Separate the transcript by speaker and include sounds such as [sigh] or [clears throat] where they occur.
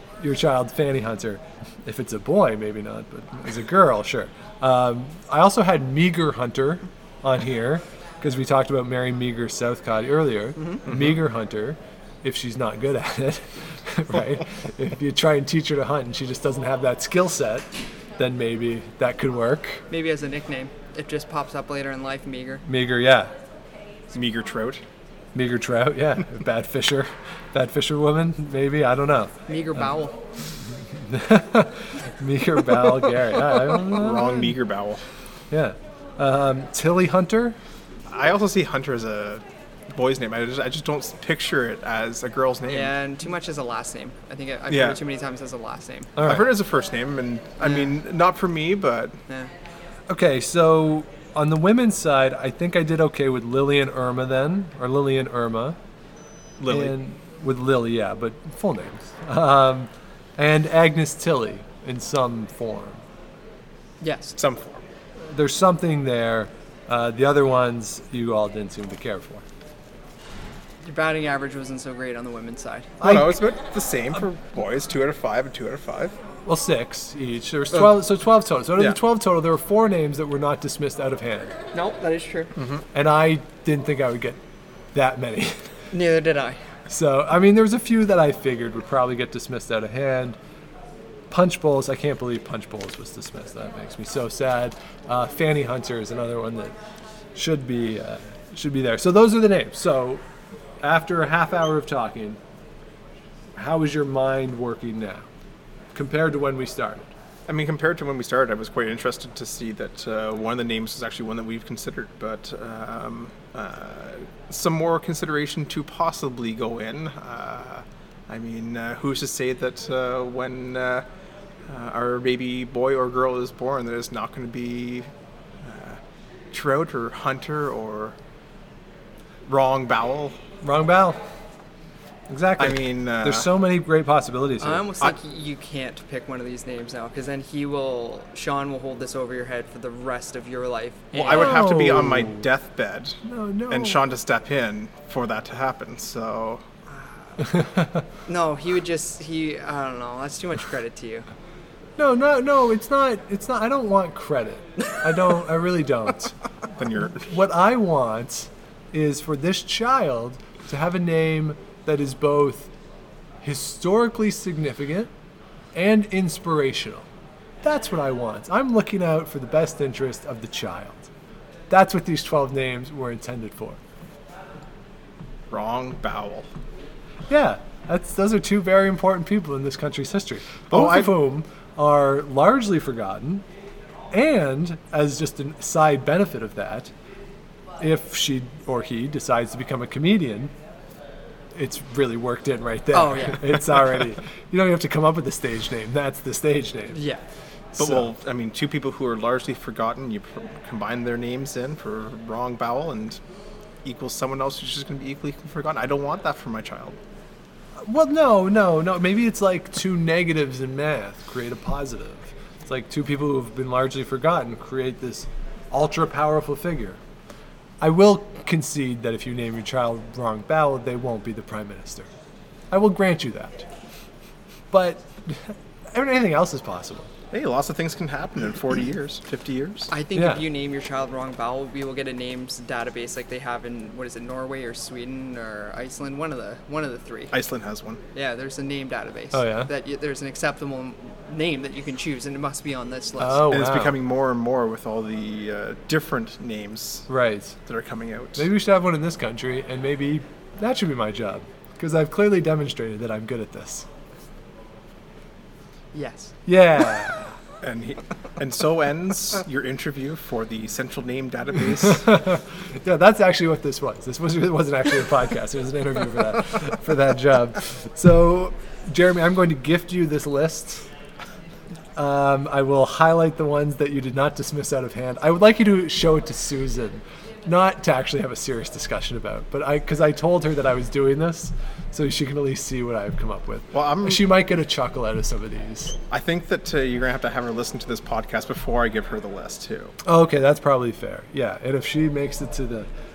Speaker 1: your child Fanny Hunter. If it's a boy, maybe not, but as a girl, sure. Um, I also had Meager Hunter on here because we talked about Mary Meager Southcott earlier.
Speaker 2: Mm-hmm.
Speaker 1: Meager Hunter, if she's not good at it, [laughs] right? if you try and teach her to hunt and she just doesn't have that skill set, then maybe that could work.
Speaker 2: Maybe as a nickname. It just pops up later in life, meager.
Speaker 1: Meager, yeah.
Speaker 3: Meager trout.
Speaker 1: Meager trout, yeah. Bad fisher, bad fisherwoman, maybe. I don't know.
Speaker 3: Oh,
Speaker 2: Meager bowel.
Speaker 1: Meager Bal Garrett. I don't know.
Speaker 3: Wrong meager bowel.
Speaker 1: Yeah. Um, Tilly Hunter.
Speaker 3: I also see hunter as a boy's name. I just I just don't picture it as a girl's name.
Speaker 2: and too much as a last name. I think I, I've
Speaker 3: Yeah.
Speaker 2: heard it too many times as a last name.
Speaker 1: All right.
Speaker 3: I've heard it as a first name, and I mean, not for me, but
Speaker 2: Yeah.
Speaker 1: Okay, so on the women's side, I think I did okay with Lily and Irma then, or Lily and Irma.
Speaker 3: Lily.
Speaker 1: And with Lily, yeah, but full names. Um, and Agnes Tilly in some form.
Speaker 2: Yes.
Speaker 3: some form.
Speaker 1: There's something there. Uh, the other ones you all didn't seem to care for.
Speaker 2: Your batting average wasn't so great on the women's side.
Speaker 3: I don't
Speaker 1: I-
Speaker 3: know. It's about the same for boys. Two out of five and two out of five.
Speaker 1: Well, six each. There was 12, so 12 total. So out of
Speaker 3: Yeah.
Speaker 1: the 12 total, there were four names that were not dismissed out of hand.
Speaker 2: No, that is true.
Speaker 3: Hmm.
Speaker 1: And I didn't think I would get that many. [laughs]
Speaker 2: Neither did I.
Speaker 1: So I mean, there was a few that I figured would probably get dismissed out of hand. Punch Bowls, I can't believe Punch Bowls was dismissed. That makes me so sad. Uh, Fanny Hunter is another one that should be uh, should be there. So those are the names. So after a half hour of talking, how is your mind working now compared to when we started?
Speaker 3: I mean, compared to when we started, I was quite interested to see that uh, one of the names is actually one that we've considered, but um, uh, some more consideration to possibly go in. Uh, I mean, uh, who's to say that uh, when uh, uh, our baby boy or girl is born, that it's not going to be uh, Trout or Hunter or Wrong Bowel?
Speaker 1: Wrong bell. Exactly.
Speaker 3: I mean, uh,
Speaker 1: there's so many great possibilities. Here.
Speaker 2: I almost
Speaker 3: I-
Speaker 2: think you can't pick one of these names now, because then he will, Sean will hold this over your head for the rest of your life.
Speaker 3: Well, I would have to be on my
Speaker 1: No.
Speaker 3: deathbed
Speaker 1: No, no.
Speaker 3: and Sean to step in for that to happen, so.
Speaker 2: No, he would just he. I don't know. That's too much credit to you.
Speaker 1: no, no, no. It's not. It's not. I don't want credit. I don't. I really
Speaker 2: [laughs]
Speaker 1: don't. [laughs]
Speaker 3: Then you're
Speaker 1: What I want is for this child to have a name that is both historically significant and inspirational. That's what I want. I'm looking out for the best interest of the child. That's what these 12 names were intended for.
Speaker 3: wrong bowel.
Speaker 1: Yeah, that's, those are two very important people in this country's history,
Speaker 3: Oh,
Speaker 1: both
Speaker 3: I-
Speaker 1: of whom are largely forgotten. And as just a side benefit of that, if she or he decides to become a comedian, it's really worked in right there.
Speaker 2: Oh, yeah.
Speaker 1: [laughs] it's already, you don't have to come up with a stage name. That's the stage name.
Speaker 2: Yeah.
Speaker 3: But
Speaker 1: So-
Speaker 3: well, I mean, two people who are largely forgotten. You pr- combine their names in for wrong bowel and equals someone else who's just going to be equally forgotten. I don't want that for my child.
Speaker 1: Well, no, no, no. Maybe it's like two negatives in math create a positive. It's like two people who have been largely forgotten create this ultra powerful figure. I will concede that if you name your child wrong bowel, they won't be the prime minister. I will grant you that. But [laughs] anything else is possible.
Speaker 3: Hey, lots of things can happen
Speaker 1: [clears throat]
Speaker 3: in 40 years, 50 years.
Speaker 2: I think
Speaker 1: Yeah.
Speaker 2: if you name your child wrong vowel, we will get a names database like they have in what is it, Norway or Sweden or Iceland? One of the one of the three.
Speaker 3: Iceland has one.
Speaker 2: yeah, there's a name database.
Speaker 1: Oh, yeah?
Speaker 2: That you, there's an acceptable name that you can choose, and it must be on this list.
Speaker 1: Oh,
Speaker 3: and it's
Speaker 1: wow.
Speaker 3: becoming more and more with all the uh, different names
Speaker 1: right.
Speaker 3: that are coming out.
Speaker 1: Maybe we should have one in this country, and maybe that should be my job because I've clearly demonstrated that I'm good at this.
Speaker 2: Yes.
Speaker 1: Yeah.
Speaker 3: And, he, and so ends your interview for the Central Name Database.
Speaker 1: [laughs] Yeah, that's actually what this was. This was it wasn't actually a podcast. It was an interview for that for that job. So, Jeremy, I'm going to gift you this list. Um, I will highlight the ones that you did not dismiss out of hand. I would like you to show it to Susan, not to actually have a serious discussion about, but I because I told her that I was doing this, so she can at least see what I've come up with.
Speaker 3: Well, I'm-
Speaker 1: she might get a chuckle out of some of these.
Speaker 3: I think that uh, you're going to have to have her listen to this podcast before I give her the list, too.
Speaker 1: Oh, Okay, that's probably fair. Yeah, and if she makes it to the